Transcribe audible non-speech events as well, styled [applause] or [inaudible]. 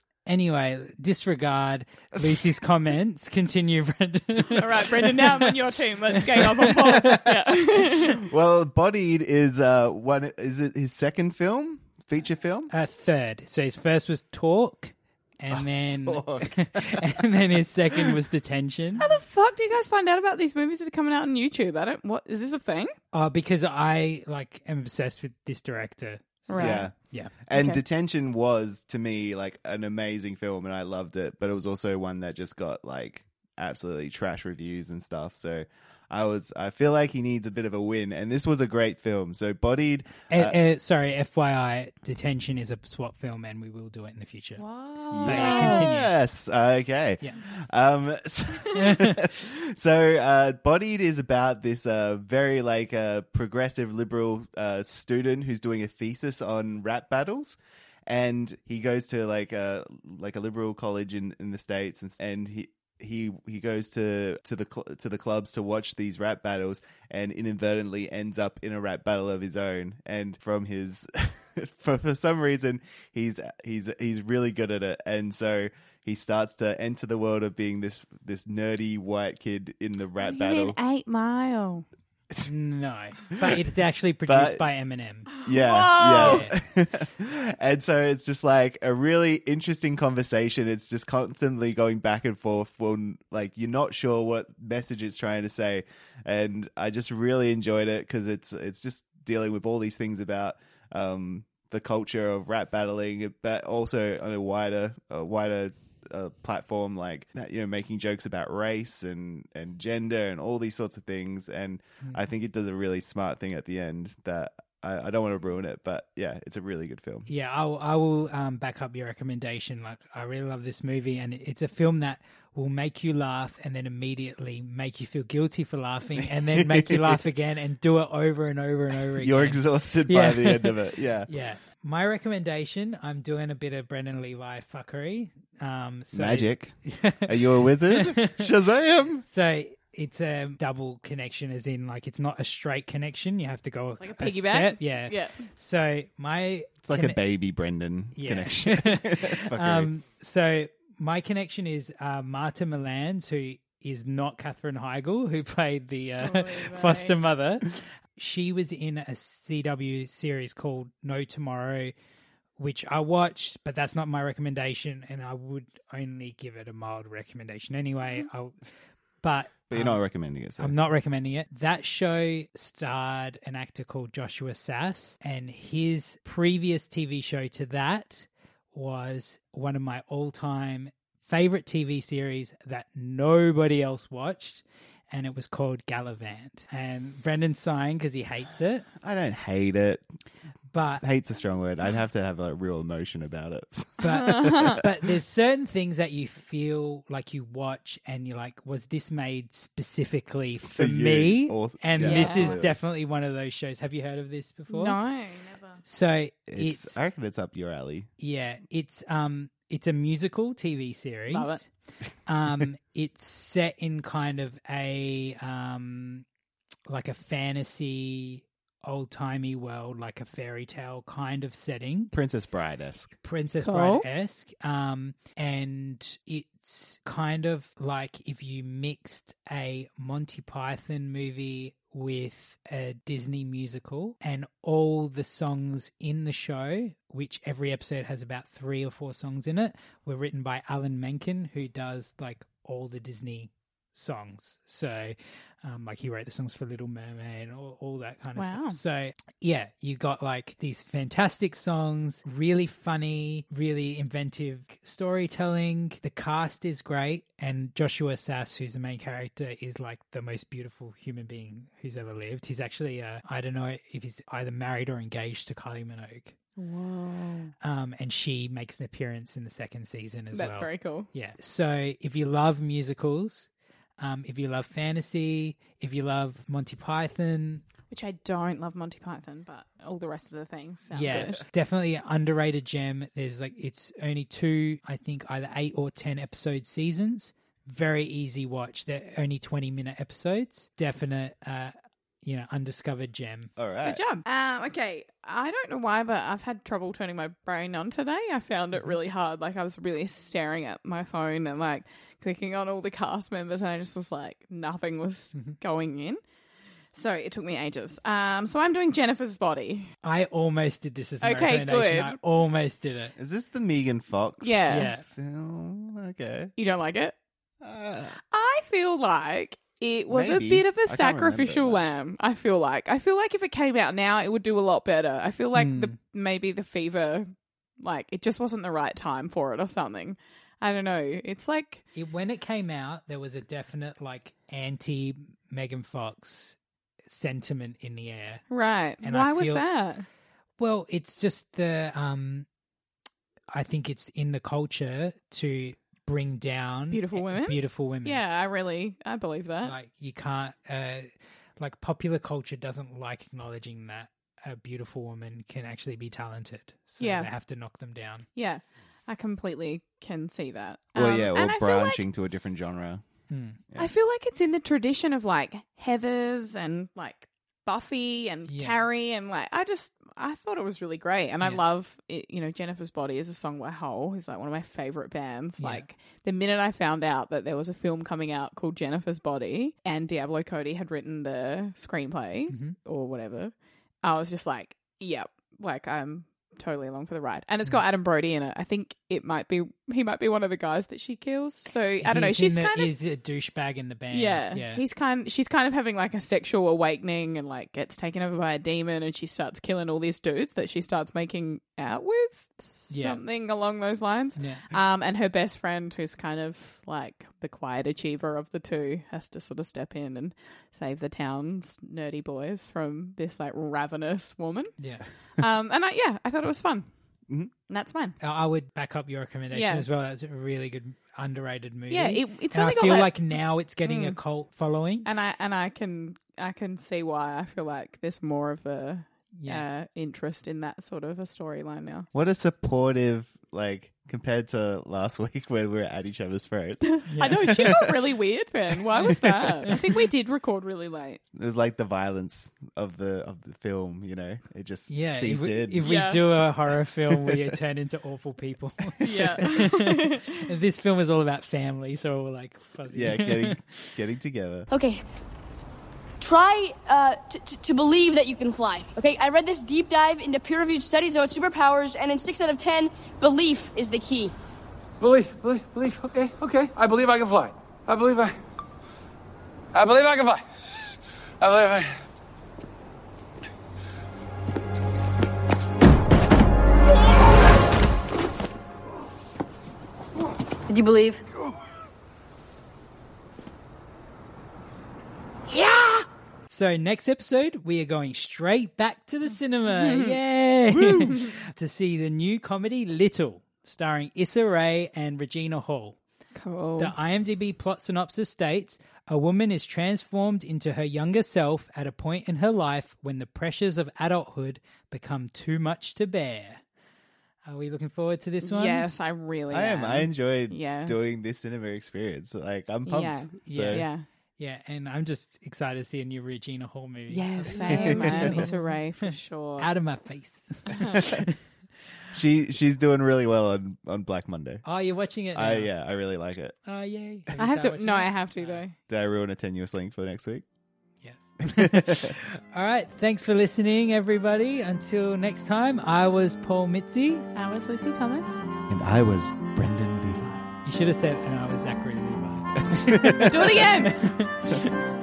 Anyway, disregard [laughs] Lucy's comments. Continue, [laughs] Brendan. All right, Brendan. Now I'm on your team. Let's game up on Paul. Yeah. Well, Bodied is uh one is it his second film feature film? Uh, third. So his first was talk, and then Oh, [laughs] Talk. [laughs] and then his second was detention. How the fuck do you guys find out about these movies that are coming out on YouTube? I don't. What is this a thing? Uh, because I like am obsessed with this director. Right. Yeah. Yeah. And Okay. Detention was to me like an amazing film and I loved it, but it was also one that just got like absolutely trash reviews and stuff. So I was I feel like he needs a bit of a win and this was a great film. So Bodied Uh, uh, sorry, FYI, detention is a swap film, and we will do it in the future. Wow. Yes. Okay. [laughs] Yeah. Um, so so, uh, Bodied is about this uh, very like uh, progressive liberal uh, student who's doing a thesis on rap battles. And he goes to like a like a liberal college in, in the states, and, and he he he goes to to the cl- to the clubs to watch these rap battles, and inadvertently ends up in a rap battle of his own. And from his [laughs] for, for some reason he's he's he's really good at it and so he starts to enter the world of being this this nerdy white kid in the rap Oh, battle Eight Mile. No, but it's actually produced But- by Eminem. yeah yeah [laughs] and so it's just like a really interesting conversation it's just constantly going back and forth when like you're not sure what message it's trying to say and i just really enjoyed it because it's it's just dealing with all these things about um the culture of rap battling but also on a wider a wider a platform like that you know making jokes about race and and gender and all these sorts of things and Mm-hmm. i think it does a really smart thing at the end that I, I don't want to ruin it but yeah it's a really good film Yeah, I will, I will um, back up your recommendation. Like, I really love this movie, and it's a film that will make you laugh and then immediately make you feel guilty for [laughs] laughing, and then make you laugh again, and do it over and over and over again. [laughs] you're exhausted Yeah. by the end of it yeah, [laughs] Yeah. My recommendation, I'm doing a bit of Brendan Levi fuckery. Um, so, magic are you a wizard shazam [laughs] So it's a double connection, as in, like, it's not a straight connection. You have to go Like a step. piggyback. Yeah. Yeah. So my. it's like a baby brendan Yeah. [laughs] connection [laughs] Um, so my connection is uh, Marta Milans, who is not Catherine Heigl, who played the uh, [laughs] Oh, right. foster mother. She was in a CW series called No Tomorrow, which I watched, but that's not my recommendation, and I would only give it a mild recommendation anyway. I'll, but But you're not recommending it. So. um, I'm not recommending it. That show starred an actor called Joshua Sass, and his previous TV show to that was one of my all time favorite TV series that nobody else watched. And it was called Gallivant. And Brendan's sighing because he hates it. I don't hate it. But Hate's a strong word. Uh-huh. I'd have to have a real emotion about it. [laughs] [laughs] but but there's certain things that you feel like you watch and you're like, was this made specifically for, you, me? or- and yeah, this is absolutely. definitely one of those shows. Have you heard of this before? No, never. So It's, it's I reckon it's up your alley. yeah, it's um it's a musical TV series. Love um it's set in kind of a um like a fantasy old timey world, like a fairy tale kind of setting. Princess Bride esque. Princess Cool. Bride esque. Um, and it's kind of like if you mixed a Monty Python movie with a Disney musical, and all the songs in the show, which every episode has about three or four songs in it, were written by Alan Menken, who does like all the Disney songs. So, um, like he wrote the songs for Little Mermaid and all, all that kind of Wow. stuff. So, yeah, you got like these fantastic songs, really funny, really inventive storytelling. The cast is great, and Joshua Sass, who's the main character, is like the most beautiful human being who's ever lived. He's actually, uh, I don't know if he's either married or engaged to Kylie Minogue. Whoa. Um, and she makes an appearance in the second season as That's well. very cool. Yeah. So if you love musicals, um, if you love fantasy, if you love Monty Python, Which I don't love Monty Python, but all the rest of the things sound yeah, good. [laughs] definitely an underrated gem. There's like it's only two, I think, either eight or ten episode seasons. Very easy watch. They're only twenty minute episodes. Definite, uh, you know, undiscovered gem. All right. Good job. Um, okay, I don't know why, but I've had trouble turning my brain on today. I found Mm-hmm. it really hard. Like I was really staring at my phone and like clicking on all the cast members, and I just was like, nothing was Mm-hmm. going in. So it took me ages. Um, so I'm doing Jennifer's Body. I almost did this as my Okay, recommendation. good. I almost did it. Is this the Megan Fox Yeah. Yeah. film? Okay. You don't like it? Uh, I feel like it was Maybe. a bit of I a can't remember sacrificial much. lamb. I feel like. I feel like if it came out now, it would do a lot better. I feel like Hmm. the maybe the fever, like it just wasn't the right time for it or something. I don't know. It's like it, when it came out, there was a definite like anti Megan Fox sentiment in the air. right. And Why I was feel- that? Hmm. Well, it's just the um, I think it's in the culture to bring down Beautiful eh, women? Beautiful women. Yeah, I really I believe that. like you can't. Uh, like popular culture doesn't like acknowledging that a beautiful woman can actually be talented. So Yeah. they have to knock them down. yeah. I completely can see that. well, Um, yeah, and I we're feel like- branching to a different genre. Hmm. I feel like it's in the tradition of like Heathers and like Buffy and Yeah. Carrie and like I just I thought it was really great and I Yeah. love it, you know Jennifer's Body is a song by Hole who's like one of my favorite bands Yeah. like the minute I found out that there was a film coming out called Jennifer's Body and Diablo Cody had written the screenplay Mm-hmm. or whatever I was just like yep like I'm totally along for the ride and it's Mm. got Adam Brody in it I think it might be he might be one of the guys that she kills so I don't know He's she's in the- kind of he's a douchebag in the band. yeah, yeah. he's kind. She's kind of having like a sexual awakening, and like gets taken over by a demon, and she starts killing all these dudes that she starts making out with, Yeah. something along those lines. Yeah. Um, and her best friend, who's kind of like the quiet achiever of the two, has to sort of step in and save the town's nerdy boys from this like ravenous [laughs] woman. yeah. um, and I, yeah, I thought it was fun. Mm-hmm. Mhm. And that's mine. I I would back up your recommendation Yeah. as well. That's a really good underrated movie. Yeah, it, it's and I only got Mm. Uh, feel like, like now it's getting a cult following. and I and I can I can see why I feel like there's more of a Yeah. uh, interest in that sort of a storyline now. What a supportive, like, compared to last [laughs] week when we were at each [laughs] other's throats. it I know she [laughs] got really weird then. Why was that? I think we did record really [laughs] late. was like the violence of the of the film, you know? It just Yeah, if seeped we, in. if Yeah. we do a horror film, we turn into awful people. [laughs] Yeah. this film [laughs] is all about family, so we're like fuzzy. yeah, getting getting together. Okay. Try uh, t- t- to believe that you can fly. Okay, I read this deep dive into peer reviewed studies about superpowers, and in six out of ten, belief is the key. Believe, believe, believe. Okay, okay. I believe I can fly. I believe I. I believe I can fly. I believe I. Did you believe? Yeah. So next episode, we are going straight back to the [laughs] cinema. Mhm. Yay! [laughs] to see the new comedy Little, starring Issa Rae and Regina Hall. Cool. The IMDb plot synopsis states a woman is transformed into her younger self at a point in her life when the pressures of adulthood become too much to bear. Are we looking forward to this one? Yes, I really I am. am. I enjoyed Oh, Yeah. doing this cinema experience. Like I'm pumped. Yeah. So. Yeah. Yeah, and I'm just excited to see a new Regina Hall movie. Yeah, [laughs] same, man. It's a ray for sure. Out of my face. She she's doing really well on on Black Monday. oh, you're watching it? I now? yeah, I really like it. Oh, yay. I have to. No, I have to though. Did I ruin a tenuous link for the next week? [laughs] All right. Thanks for listening, everybody. Until next time, I was Paul Mitzi. I was Lucy Thomas. And I was Brendan Levi. You should have said, and I was Zachary Do Levi. it [laughs] again.